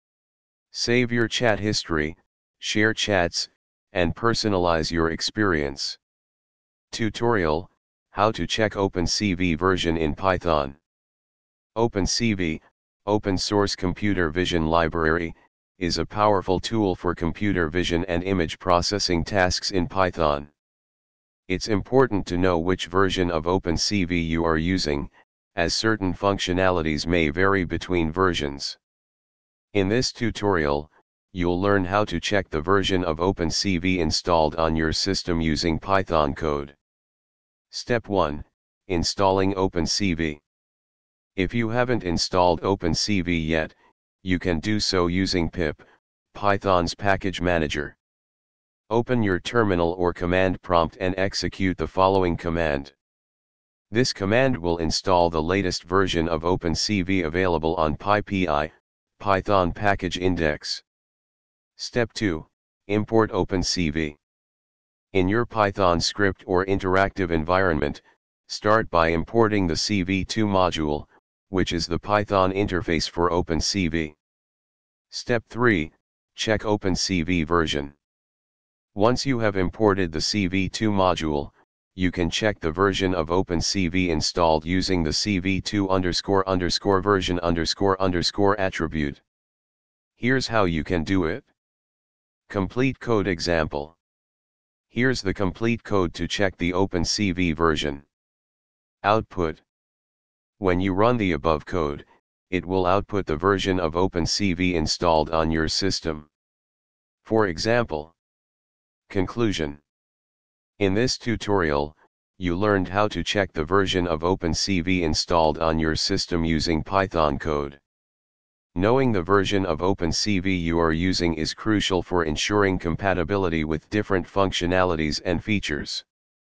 Save your chat history, share chats, and personalize your experience. Tutorial How to check OpenCV version in Python. OpenCV, Open Source Computer Vision Library, is a powerful tool for computer vision and image processing tasks in Python. It's important to know which version of OpenCV you are using, as certain functionalities may vary between versions. In this tutorial, you'll learn how to check the version of OpenCV installed on your system using Python code. Step 1, Installing OpenCV. If you haven't installed OpenCV yet, you can do so using pip, Python's package manager. Open your terminal or command prompt and execute the following command. This command will install the latest version of OpenCV available on PyPI, Python Package Index. Step 2, Import OpenCV. In your Python script or interactive environment, start by importing the CV2 module, which is the Python interface for OpenCV. Step 3, check OpenCV version. Once you have imported the CV2 module, you can check the version of OpenCV installed using the CV2 underscore underscore version underscore underscore attribute. Here's how you can do it. Complete code example. Here's the complete code to check the OpenCV version. Output. When you run the above code, it will output the version of OpenCV installed on your system. For example, Conclusion In this tutorial, you learned how to check the version of OpenCV installed on your system using Python code. Knowing the version of OpenCV you are using is crucial for ensuring compatibility with different functionalities and features.